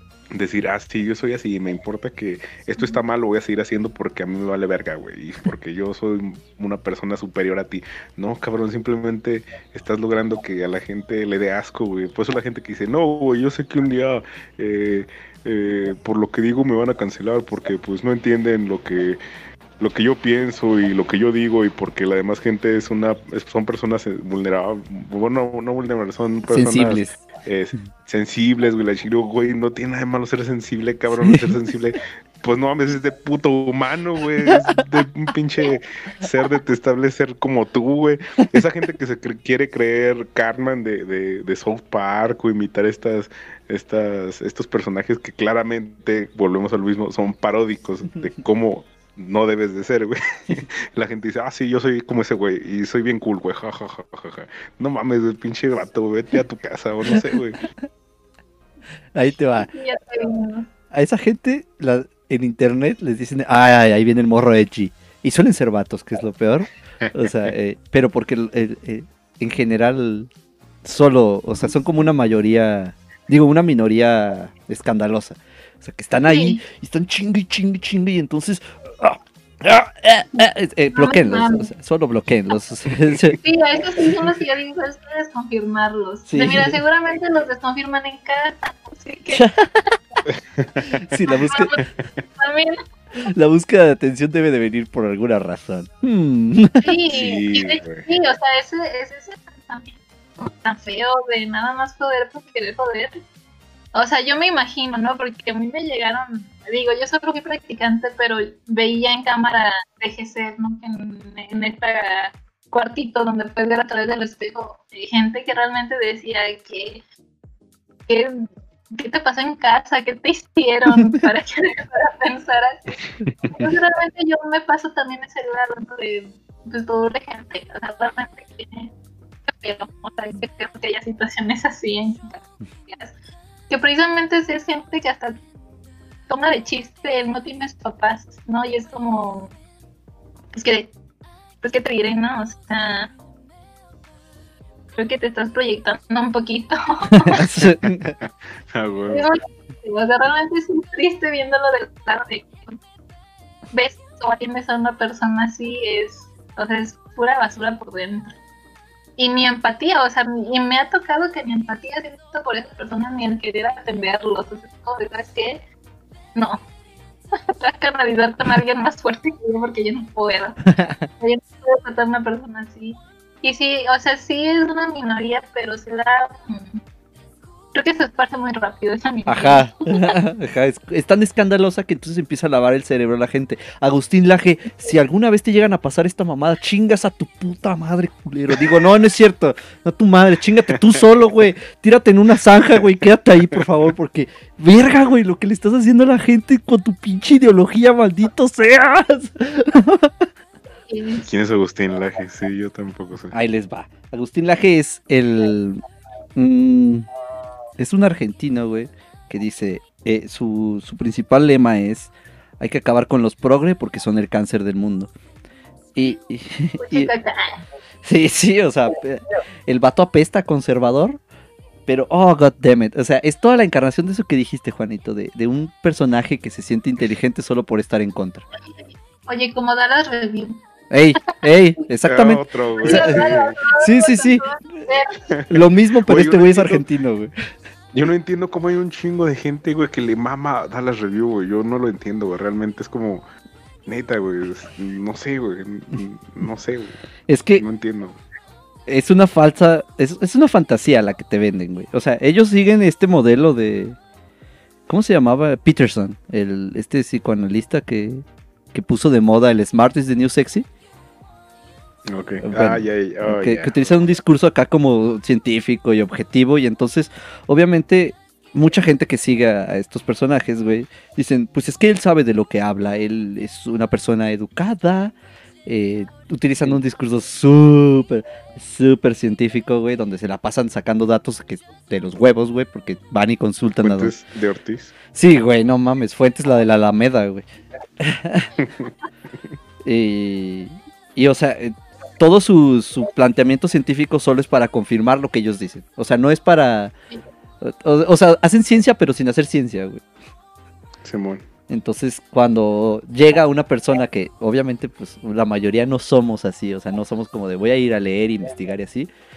decir, ah, sí, yo soy así, me importa que esto está mal, lo voy a seguir haciendo porque a mí me vale verga, güey, y porque yo soy una persona superior a ti. No, cabrón, simplemente estás logrando que a la gente le dé asco, güey. Por eso la gente que dice, no, güey, yo sé que un día eh, eh, por lo que digo me van a cancelar porque pues no entienden lo que lo que yo pienso y lo que yo digo y porque la demás gente es una son personas vulnerables, bueno, no vulnerables, son personas Sensibles. eh, sensibles, güey, la chico, güey, no tiene nada de malo ser sensible, cabrón, ser sensible. Pues no mames, es de puto humano, güey, es de un pinche ser detestable ser como tú, güey. Esa gente que se cre- quiere creer Cartman de, de, de South Park o imitar estas, estas, estos personajes que claramente, volvemos al mismo, son paródicos de cómo no debes de ser, güey. La gente dice, ah, sí, yo soy como ese güey y soy bien cool, güey, ja, ja, ja, ja, ja. No mames, el pinche vato, vete a tu casa o no sé, güey. Ahí te va. A esa gente la- en internet les dicen, ay, ay, ahí viene el morro edgy. Y suelen ser vatos, que es lo peor. O sea, eh, pero porque el- el- eh, en general solo, o sea, son como una mayoría, digo, una minoría escandalosa. O sea, que están ahí Sí. y están chingue, chingue, chingue y entonces... ah, ah, ah, ah, eh, eh, bloqueenlos, mames. o sea, solo bloqueenlos. o sea, Sí, a esos sí los que yo digo, es que desconfirmarlos. Sí. De, mira, seguramente los desconfirman en casa. Así que sí, la búsqueda, también, la búsqueda de atención debe de venir por alguna razón. Hmm. sí, Sí, de- güey. sí, o sea, ese, ese es tan feo de nada más joder por querer joder. O sea, yo me imagino, ¿no? Porque a mí me llegaron, digo, yo soy muy practicante, pero veía en cámara DGC, ¿no? En, en este cuartito donde puedes ver a través del espejo eh, gente que realmente decía que, que ¿qué te pasó en casa? ¿Qué te hicieron para, que, para pensar así? Entonces realmente yo me paso también ese lado de pues doble gente, o sea, realmente que, feo, o sea, que que haya situaciones así en casas. Que precisamente es gente que hasta toma de chiste, no tienes papás, ¿no? Y es como, es que, pues que te diré, ¿no? O sea, creo que te estás proyectando un poquito. Ah, o sea, realmente es muy triste viéndolo de que ves o atiendes a una persona así, es, o sea, es pura basura por dentro. Y mi empatía, o sea, y me ha tocado que mi empatía siento por esa persona ni el querer atenderlos, o sea, es como de, ¿sabes qué? No. Vas a canalizar con alguien más fuerte que yo porque yo no puedo. Yo no puedo tratar a una persona así. Y sí, o sea, sí es una minoría, pero se da... Creo que se esparce muy rápido esa minoría. Ajá, ajá, es, es tan escandalosa que entonces empieza a lavar el cerebro a la gente. Agustín Laje, si alguna vez te llegan a pasar esta mamada, chingas a tu puta madre, culero. Digo, no, no es cierto, no tu madre, chingate tú solo, güey. Tírate en una zanja, güey, quédate ahí, por favor, porque, verga, güey, lo que le estás haciendo a la gente con tu pinche ideología, maldito seas. ¿Quién es Agustín Laje? Sí, yo tampoco sé. Ahí les va. Agustín Laje es el. mm, es un argentino, güey, que dice: eh, su, su principal lema es: hay que acabar con los progre porque son el cáncer del mundo. Y. y- y- sí, sí, o sea, el vato apesta conservador. Pero, oh, god damn it. O sea, es toda la encarnación de eso que dijiste, Juanito, de, de un personaje que se siente inteligente solo por estar en contra. Oye, como da las reviews. Ey, ey, exactamente. Otro, güey. O sea, Sí, sí, sí. Lo mismo, pero Oye, este güey es argentino, güey. Yo no entiendo cómo hay un chingo de gente, güey, que le mama dar las review, güey. Yo no lo entiendo, güey. Realmente es como, neta, güey. No sé, güey. No sé, güey. Es que No entiendo. es una falsa, es, es una fantasía la que te venden, güey. O sea, ellos siguen este modelo de, ¿cómo se llamaba? Peterson, el este psicoanalista que, que puso de moda el Smart is the New Sexy. Bueno, ah, ya, ya. oh, que, que utiliza un discurso acá como científico y objetivo y entonces obviamente mucha gente que sigue a estos personajes, güey, dicen, pues es que él sabe de lo que habla, él es una persona educada, eh, utilizando un discurso súper, súper científico, güey, donde se la pasan sacando datos que de los huevos, güey, porque van y consultan a... Fuentes de Ortiz. Sí, güey, no mames, Fuentes la de la Alameda, güey. y, y, o sea, todo su, su planteamiento científico solo es para confirmar lo que ellos dicen. O sea, no es para... O, o sea, hacen ciencia pero sin hacer ciencia, güey. Simón. Entonces, cuando llega una persona que obviamente pues la mayoría no somos así, o sea, no somos como de voy a ir a leer, investigar y así,